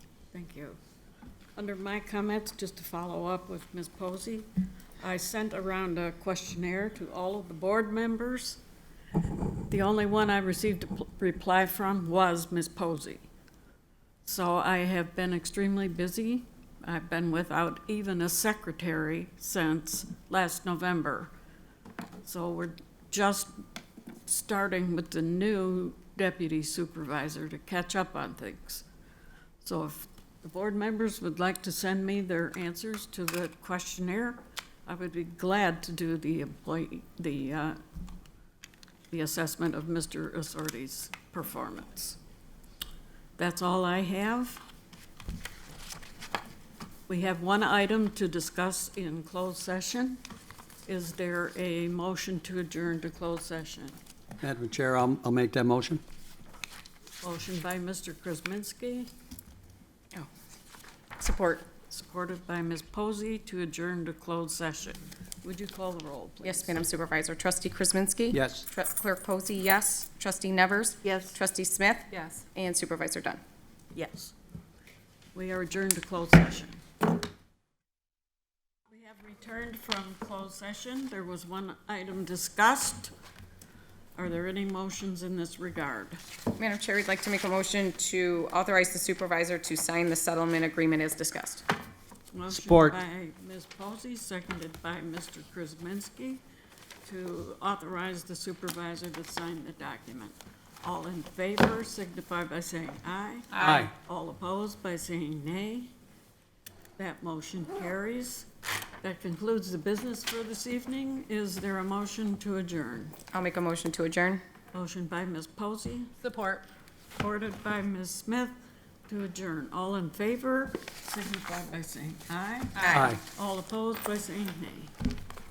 Thank you. Under my comments, just to follow up with Ms. Posey, I sent around a questionnaire to all of the board members. The only one I received a pl- reply from was Ms. Posey. So I have been extremely busy. I've been without even a secretary since last November. So we're just starting with the new deputy supervisor to catch up on things. So if the board members would like to send me their answers to the questionnaire, I would be glad to do the employee, the, uh, the assessment of Mr. Assorti's performance. That's all I have. We have one item to discuss in closed session. Is there a motion to adjourn to closed session? Madam Chair, I'll, I'll make that motion. Motion by Mr. Krasinski. Support. Supported by Ms. Posey to adjourn to closed session. Would you call the roll, please? Yes, Madam Supervisor. Trustee Kuzminski? Yes. Tru- Clerk Posey, yes. Trustee Nevers? Yes. Trustee Smith? Yes. And Supervisor Dunn. Yes. We are adjourned to closed session. We have returned from closed session. There was one item discussed. Are there any motions in this regard? Madam Chair, we'd like to make a motion to authorize the supervisor to sign the settlement agreement as discussed. Support. Motion by Ms. Posey, seconded by Mr. Krasinski to authorize the supervisor to sign the document. All in favor signify by saying aye. Aye. All opposed by saying nay. That motion carries. That concludes the business for this evening. Is there a motion to adjourn? I'll make a motion to adjourn. Motion by Ms. Posey. Support. Supported by Ms. Smith to adjourn. All in favor signify by saying aye. Aye. All opposed by saying nay.